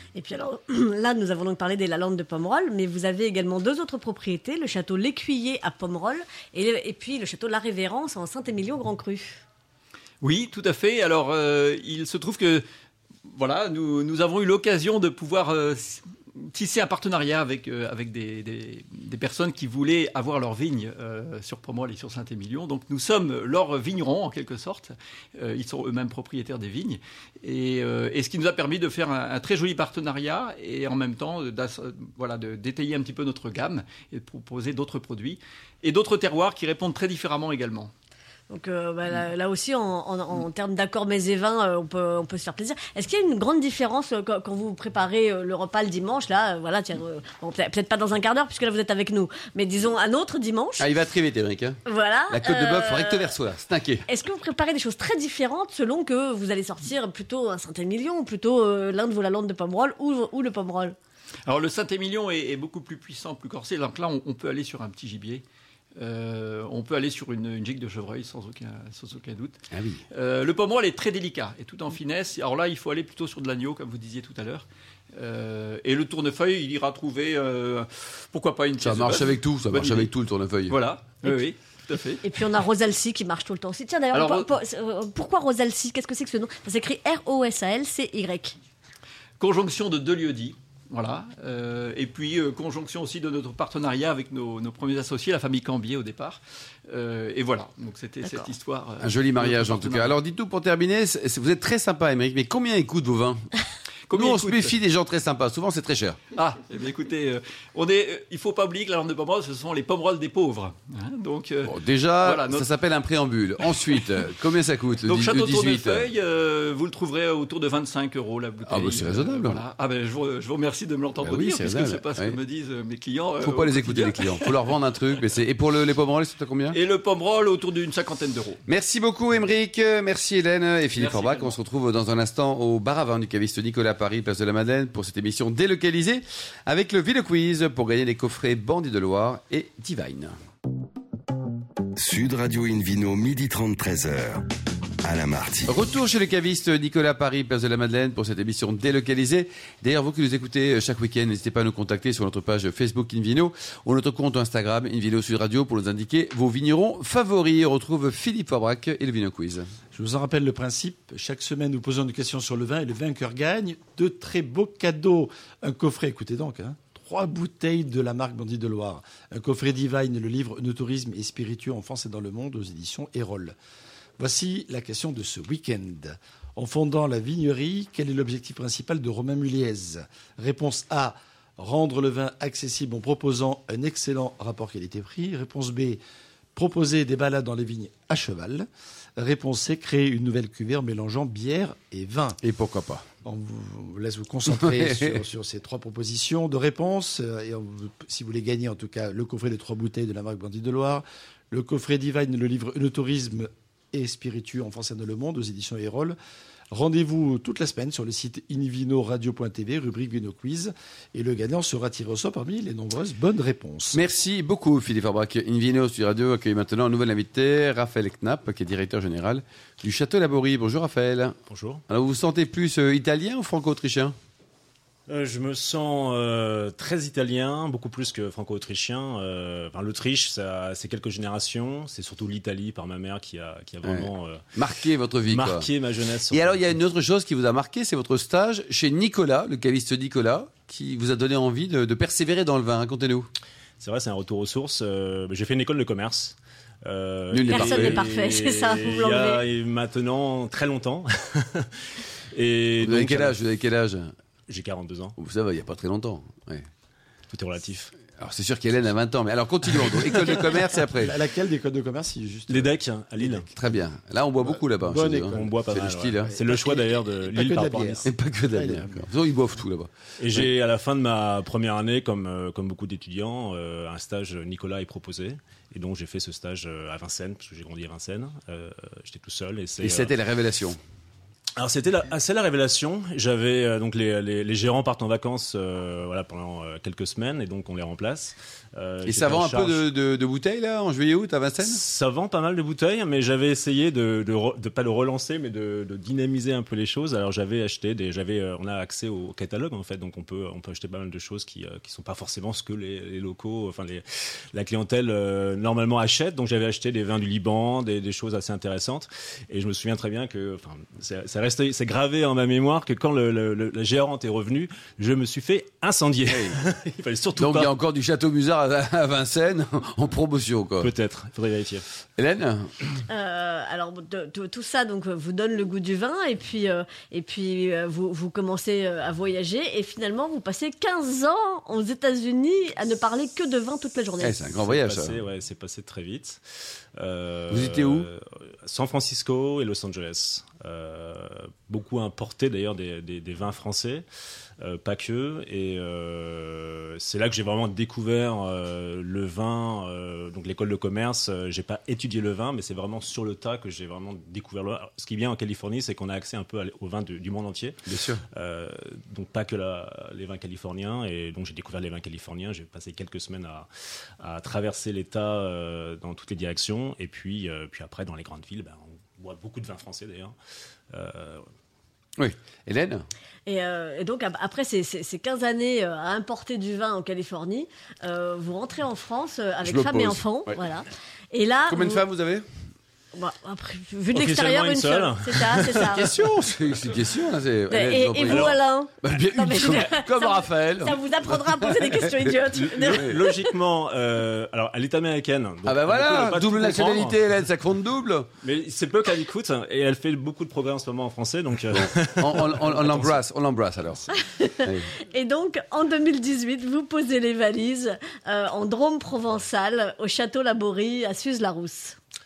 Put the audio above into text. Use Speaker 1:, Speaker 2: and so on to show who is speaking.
Speaker 1: Et puis alors, là, nous avons donc parlé des Lalandes de Pomerol, mais vous avez également deux autres propriétés, le château L'Écuyer à Pomerol et, et puis le château La Révérence en Saint-Émilion-Grand-Cru.
Speaker 2: Oui, tout à fait. Alors, euh, il se trouve que voilà, nous, nous avons eu l'occasion de pouvoir euh, tisser un partenariat avec, euh, avec des, des- des personnes qui voulaient avoir leur vigne euh, sur Pomerol et sur Saint-Émilion. Donc, nous sommes leurs vignerons, en quelque sorte. Euh, ils sont eux-mêmes propriétaires des vignes. Et, euh, et ce qui nous a permis de faire un, un très joli partenariat et en même temps euh, d'ass- euh, voilà, de détailler un petit peu notre gamme et de proposer d'autres produits et d'autres terroirs qui répondent très différemment également.
Speaker 1: Donc euh, bah,
Speaker 3: Mm.
Speaker 1: là, là aussi, en, en- en termes d'accords mets et vins, euh, on, peut, on peut se faire plaisir. Est-ce qu'il y a une grande différence euh, quand, quand vous préparez euh, le repas le dimanche Là, euh, voilà, tiens, euh, bon, peut- peut-être pas dans un quart d'heure, puisque là, vous êtes avec nous, mais disons un autre dimanche.
Speaker 3: ah, il va très vite, Eric. hein.
Speaker 1: Voilà.
Speaker 3: La côte de bœuf,
Speaker 1: euh,
Speaker 3: recto verso, là, c'est inquiet.
Speaker 1: Est-ce que vous préparez des choses très différentes selon que vous allez sortir plutôt un Saint-Émilion ou plutôt euh, l'un de vos Lalandes de Pomerol ou, ou le Pomerol
Speaker 2: Alors le Saint-Émilion est, est beaucoup plus puissant, plus corsé. Donc là, on, on peut aller sur un petit gibier. Euh, on peut aller sur une, une gigue de chevreuil sans aucun, sans aucun doute.
Speaker 3: Ah oui.
Speaker 2: Euh, le pommerol est très délicat et tout en finesse. Alors là, il faut aller plutôt sur de l'agneau, comme vous disiez tout à l'heure. Euh, et le tournefeuille, il ira trouver, euh, pourquoi pas une
Speaker 3: Ça
Speaker 2: pièce de
Speaker 3: marche
Speaker 2: bœuf.
Speaker 3: avec tout, ça
Speaker 2: Bonne
Speaker 3: marche
Speaker 2: idée.
Speaker 3: avec tout le tournefeuille.
Speaker 2: Voilà, oui, oui, tout à fait.
Speaker 1: Et puis on a Rosalcy qui marche tout le temps aussi. Tiens d'ailleurs,
Speaker 2: Alors,
Speaker 1: pour- pour- euh, pourquoi Rosalcy Qu'est-ce que c'est que ce nom Ça s'écrit R-O-S-A-L-C-Y.
Speaker 2: Conjonction de deux lieux-dits. Voilà. Euh, et puis, euh, conjonction aussi de notre partenariat avec nos, nos premiers associés, la famille Cambier au départ. Euh, et voilà. Donc, c'était
Speaker 1: D'accord.
Speaker 2: cette histoire. euh,
Speaker 3: Un joli mariage en tout cas. Alors dites-nous pour terminer, c'est- c'est- vous êtes très sympa, Émeric, mais combien coûtent vos vins Nous,
Speaker 2: Combien
Speaker 3: on
Speaker 2: il
Speaker 3: se
Speaker 2: coûte
Speaker 3: méfie des gens très sympas. Souvent, c'est très cher.
Speaker 2: Ah, eh bien, écoutez, euh, on est, euh, il faut pas oublier que la lampe de Pomerol, ce sont les Pomerol des pauvres. hein. donc, euh,
Speaker 3: Bon, déjà,
Speaker 2: Voilà, notre-
Speaker 3: ça s'appelle un préambule. Ensuite, euh, combien ça coûte le,
Speaker 2: donc
Speaker 3: dix- le
Speaker 2: Château
Speaker 3: 18
Speaker 2: Tournefeuille, euh, vous le trouverez autour de 25 euros la bouteille.
Speaker 3: Ah, bah, c'est raisonnable.
Speaker 2: Euh, voilà. Ah, ben, je, vous, je vous remercie de me l'entendre
Speaker 3: Bah oui,
Speaker 2: dire,
Speaker 3: c'est
Speaker 2: puisque
Speaker 3: raisonnable,
Speaker 2: c'est pas ce
Speaker 3: oui.
Speaker 2: que me disent euh, mes clients. euh,
Speaker 3: Faut pas
Speaker 2: au
Speaker 3: les écouter,
Speaker 2: quotidien.
Speaker 3: les clients. Faut leur vendre un truc. Mais c'est... Et pour le, les pommes c'est à combien
Speaker 2: Et le Pomerol autour d'une cinquantaine d'euros.
Speaker 3: Merci beaucoup, Émeric. Merci, Hélène et Philippe
Speaker 2: Merci,
Speaker 3: Orbach.
Speaker 2: Clément.
Speaker 3: On se retrouve dans un instant au bar à vin du caviste Nicolas Paris, place de la Madeleine, pour cette émission délocalisée avec le Ville Quiz pour gagner les coffrets Bandit de Loire et Divine.
Speaker 4: Sud Radio Invino, midi 30, 13h. À la Marty.
Speaker 3: Retour chez le caviste Nicolas Paris, place de la Madeleine, pour cette émission délocalisée. D'ailleurs, vous qui nous écoutez euh, chaque week-end, n'hésitez pas à nous contacter sur notre page Facebook Invino ou notre compte Instagram Invino Sud Radio pour nous indiquer vos vignerons favoris. On retrouve Philippe Fabrac et le Vino Quiz.
Speaker 5: Je vous en rappelle le principe. Chaque semaine, nous posons une question sur le vin et le vainqueur gagne de très beaux cadeaux. Un coffret, écoutez donc, hein, trois bouteilles de la marque Bandit de Loire. Un coffret Divine, le livre Nos tourisme et spiritueux en France et dans le monde aux éditions Erol. Voici la question de ce week-end. En fondant la vignerie, quel est l'objectif principal de Romain Muliez Réponse A. Rendre le vin accessible en proposant un excellent rapport qualité-prix. Réponse B. Proposer des balades dans les vignes à cheval. Réponse C. Créer une nouvelle cuvée en mélangeant bière et vin.
Speaker 3: Et pourquoi pas
Speaker 5: On vous vous laisse vous concentrer sur, sur ces trois propositions de réponse. euh, Et on vous- si vous voulez gagner, en tout cas, le coffret de trois bouteilles de la marque Bandit de Loire, le coffret Divine, le livre Le tourisme et spiritueux en français dans le monde aux éditions Erol. Rendez-vous toute la semaine sur le site invinoradio.tv, rubrique Vino Quiz. Et le gagnant sera tiré au sort parmi les nombreuses bonnes réponses.
Speaker 3: Merci beaucoup Philippe Fabrac. Invino Sud Radio accueille maintenant un nouvel invité, Raphaël Knapp, qui est directeur général du Château Laborie. Bonjour Raphaël.
Speaker 6: Bonjour.
Speaker 3: Alors vous vous sentez plus euh, italien ou franco-autrichien
Speaker 6: Euh, je me sens euh, très italien, beaucoup plus que franco-autrichien. Euh, enfin, L'Autriche, ça- c'est quelques générations. C'est surtout l'Italie par ma mère qui a, qui a vraiment euh,
Speaker 3: Marquez votre vie. quoi.
Speaker 6: marqué ma jeunesse.
Speaker 3: Et alors, il y a une autre chose qui vous a marqué, c'est votre stage chez Nicolas, le caviste Nicolas, qui vous a donné envie de, de persévérer dans le vin. Racontez-nous.
Speaker 6: C'est vrai, c'est un retour aux sources. Euh, j'ai fait une école de commerce. Euh,
Speaker 3: Nul n'est
Speaker 6: et-
Speaker 3: Personne n'est
Speaker 1: parfait, c'est ça, vous
Speaker 6: et il y
Speaker 1: l'enlevez.
Speaker 6: a- et maintenant très longtemps. et
Speaker 3: Vous avez
Speaker 6: donc, euh,
Speaker 3: quel âge Vous avez quel âge
Speaker 6: J'ai 42 ans.
Speaker 3: Oh, Ça va, il n'y a pas très longtemps. Ouais.
Speaker 6: tout est relatif.
Speaker 3: Alors, c'est sûr qu'Hélène a 20 ans, mais alors continuons. Donc, école de commerce et après.
Speaker 5: À laquelle des codes de commerce si juste
Speaker 6: Les decks hein, à Lille.
Speaker 3: Très bien. Là, on boit beaucoup là-bas.
Speaker 5: Bonne
Speaker 3: chez eux,
Speaker 5: école.
Speaker 3: hein.
Speaker 6: On boit pas
Speaker 3: C'est
Speaker 6: mal.
Speaker 3: le style,
Speaker 6: ouais.
Speaker 3: hein.
Speaker 6: C'est le choix d'ailleurs de
Speaker 5: que de
Speaker 6: Lille
Speaker 5: la
Speaker 6: par rapport à
Speaker 5: bière.
Speaker 6: Nice.
Speaker 3: Et pas que de la
Speaker 5: Allez,
Speaker 3: bière.
Speaker 5: d'accord.
Speaker 3: Ils ont- Ils boivent tout là-bas.
Speaker 6: Et j'ai, à la fin de ma première année, comme, euh, comme beaucoup d'étudiants, euh, un stage euh, Nicolas est proposé. Et donc, j'ai fait ce stage euh, à Vincennes, parce que j'ai grandi à Vincennes. Euh, J'étais tout seul. Et, c'est,
Speaker 3: Et
Speaker 6: euh,
Speaker 3: c'était la révélation.
Speaker 6: Alors c'était la, ah, c'est la révélation. J'avais euh, donc les, les, les gérants partent en vacances euh, voilà pendant euh, quelques semaines et donc on les remplace. Euh,
Speaker 3: Et
Speaker 6: j'étais
Speaker 3: ça vend
Speaker 6: en
Speaker 3: un peu
Speaker 6: charge-
Speaker 3: de, de- de bouteilles là, en juillet-août à Vincennes
Speaker 6: Ça vend pas mal de bouteilles, mais j'avais essayé de, de, re- de pas le relancer, mais de, de dynamiser un peu les choses. Alors j'avais acheté des, j'avais, euh, on a accès au catalogue en fait, donc on peut, on peut acheter pas mal de choses qui, euh, qui sont pas forcément ce que les, les locaux, enfin les, la clientèle euh, normalement achète. Donc j'avais acheté des vins du Liban, des, des choses assez intéressantes. Et je me souviens très bien que, enfin, c'est- ça reste, c'est gravé en ma mémoire que quand le, le, le- la gérante est revenue, je me suis fait incendier. Il fallait surtout
Speaker 3: Donc il y a
Speaker 6: pas.
Speaker 3: encore du Château Musard à, à Vincennes en promotion quoi.
Speaker 6: Peut-être, faudrait vérifier.
Speaker 3: Hélène
Speaker 1: Euh, alors de- de- tout ça donc euh, vous donne le goût du vin et puis euh, et puis euh, vous, vous commencez euh, à voyager et finalement vous passez 15 ans aux États-Unis à ne parler que de vin toute la journée.
Speaker 3: Eh, C'est un grand voyage ça.
Speaker 6: passé, ouais, c'est passé très vite. Euh,
Speaker 3: Vous étiez où
Speaker 6: euh, San Francisco et Los Angeles. Euh, beaucoup importé d'ailleurs des, des- des vins français, euh, pas que. Et euh, c'est là que j'ai vraiment découvert euh, le vin. euh, donc l'école de commerce, euh, j'ai pas étudié le vin, mais c'est vraiment sur le tas que j'ai vraiment découvert le vin. Alors, Ce qui est bien en Californie, c'est qu'on a accès un peu à- au vin du- du monde entier.
Speaker 3: Bien sûr.
Speaker 6: Euh, donc pas que la- les vins californiens et donc j'ai découvert les vins californiens j'ai passé quelques semaines à, à traverser l'état euh, dans toutes les directions et puis euh, puis après dans les grandes villes ben, on boit beaucoup de vins français d'ailleurs Euh,
Speaker 3: Oui. Hélène
Speaker 1: Et, euh, et donc ap- après ces, ces, ces 15 années euh, à importer du vin en Californie, euh, vous rentrez en France euh, avec
Speaker 3: Je me
Speaker 1: femme et
Speaker 3: pose.
Speaker 1: enfants,
Speaker 3: Ouais.
Speaker 1: voilà. Et là,
Speaker 3: Combien de
Speaker 1: vous-
Speaker 3: femmes vous avez
Speaker 1: bah, après, vu de
Speaker 6: Officiellement,
Speaker 1: l'extérieur,
Speaker 6: une
Speaker 1: une seule.
Speaker 6: seule.
Speaker 1: C'est ça, c'est ça.
Speaker 3: Question C'est c'est une question là. c'est-
Speaker 1: Et,
Speaker 3: Hélène,
Speaker 1: Ah. et-
Speaker 3: je vous en prie.
Speaker 1: et vous, Alain,
Speaker 3: Bah, bien
Speaker 1: Non,
Speaker 3: une,
Speaker 1: mais je-
Speaker 3: comme, comme
Speaker 1: ça vous-
Speaker 3: Raphaël.
Speaker 1: ça vous apprendra à poser des questions idiotes.
Speaker 6: logiquement euh, alors elle est américaine donc
Speaker 3: Ah bah
Speaker 6: du coup, elle va
Speaker 3: voilà,
Speaker 6: pas
Speaker 3: double
Speaker 6: tout
Speaker 3: nationalité
Speaker 6: comprendre.
Speaker 3: Hélène, ça compte double.
Speaker 6: mais c'est peu qu'elle écoute et elle fait beaucoup de progrès en ce moment en français donc euh,
Speaker 3: On, on- on- on l'embrasse, on l'embrasse alors. Allez.
Speaker 1: Et donc, en 2018, vous posez les valises euh, en Drôme provençal, au château Laborie, à Suse-la-Rousse.